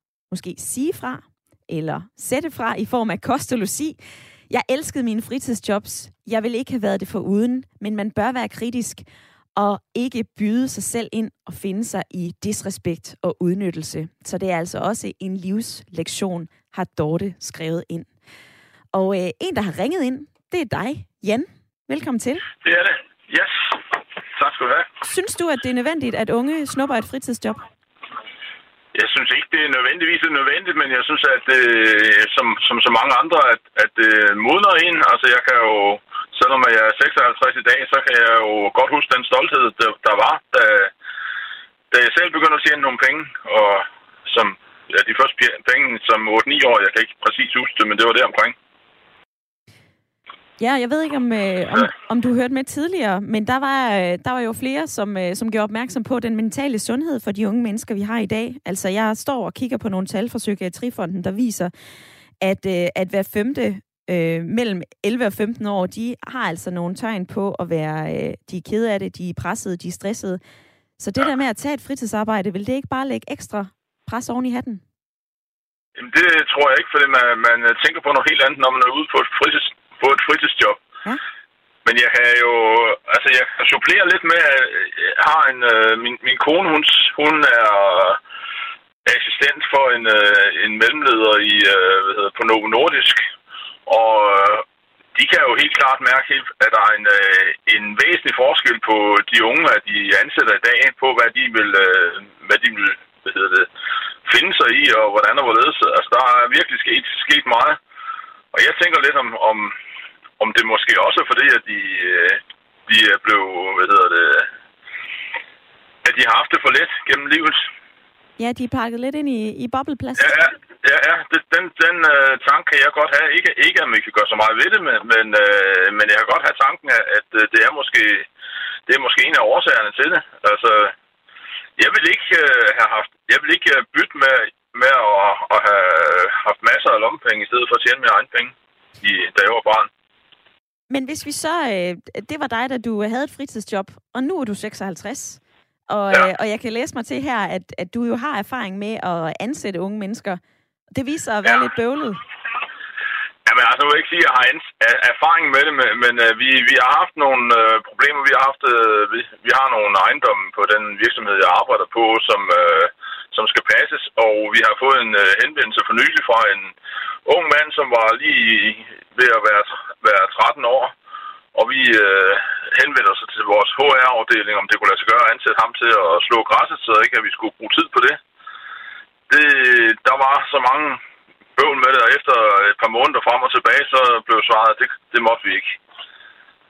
måske sige fra, eller sætte fra i form af kost og logi, jeg elskede mine fritidsjobs. Jeg vil ikke have været det for uden, men man bør være kritisk og ikke byde sig selv ind og finde sig i disrespekt og udnyttelse. Så det er altså også en livslektion, har Dorte skrevet ind. Og øh, en, der har ringet ind, det er dig, Jan. Velkommen til. Det er det. Yes. Tak skal du have. Synes du, at det er nødvendigt, at unge snupper et fritidsjob? Jeg synes ikke, det er nødvendigvis er nødvendigt, men jeg synes, at øh, som, som så mange andre, at, at det øh, modner en. Altså, jeg kan jo, selvom jeg er 56 i dag, så kan jeg jo godt huske den stolthed, der, der var, da, da jeg selv begyndte at tjene nogle penge. Og som ja, de første penge som 8-9 år, jeg kan ikke præcis huske det, men det var der omkring. Ja, jeg ved ikke, om, øh, om, om du hørte med tidligere, men der var, øh, der var jo flere, som, øh, som gjorde opmærksom på den mentale sundhed for de unge mennesker, vi har i dag. Altså, jeg står og kigger på nogle tal fra Psykiatrifonden, der viser, at, øh, at hver femte øh, mellem 11 og 15 år, de har altså nogle tegn på at være, øh, de er kede af det, de er pressede, de er stressede. Så det der med at tage et fritidsarbejde, vil det ikke bare lægge ekstra pres oven i hatten? Jamen, det tror jeg ikke, fordi man, man tænker på noget helt andet, når man er ude på et fritids, få et fritidsjob. Ja. men jeg kan jo, altså jeg kan supplere lidt med, at jeg har en, øh, min, min kone, hun, hun er assistent for en, øh, en mellemleder i, øh, hvad hedder, på Novo Nordisk, og øh, de kan jo helt klart mærke, at der er en, øh, en væsentlig forskel på de unge, at de ansætter i dag, på hvad de vil, øh, hvad de vil hvad hedder det, finde sig i, og hvordan og hvorledes. Altså, der er virkelig sket, sket meget. Og jeg tænker lidt om, om, om det måske også er fordi, at de, øh, de er blevet, hvad hedder det, at de har haft det for let gennem livet. Ja, de er pakket lidt ind i, i bobleplast. Ja, ja, ja, ja. Den, den uh, tanke kan jeg godt have. Ikke, ikke at man kan gøre så meget ved det, men, men, uh, men jeg kan godt have tanken, at, at det er måske det er måske en af årsagerne til det. Altså, jeg vil ikke uh, have haft, jeg vil ikke bytte med, med at, at have haft masser af lommepenge, i stedet for at tjene mine egne penge, i, da jeg var barn. Men hvis vi så, øh, det var dig, da du havde et fritidsjob, og nu er du 56. Og, ja. øh, og jeg kan læse mig til her, at, at du jo har erfaring med at ansætte unge mennesker. Det viser at være ja. lidt bøvlet. Jamen, altså, jeg vil ikke sige, at jeg har erfaring med det, men, men uh, vi, vi har haft nogle uh, problemer. Vi har haft, uh, vi, vi har nogle ejendomme på den virksomhed, jeg arbejder på, som, uh, som skal passes, og vi har fået en uh, henvendelse for nylig fra en ung mand, som var lige ved at være, være 13 år, og vi øh, henvendte os til vores HR-afdeling, om det kunne lade sig gøre at ansætte ham til at slå græsset, så ikke at vi skulle bruge tid på det. det der var så mange bøvl med det, og efter et par måneder frem og tilbage, så blev svaret, at det, det måtte vi ikke.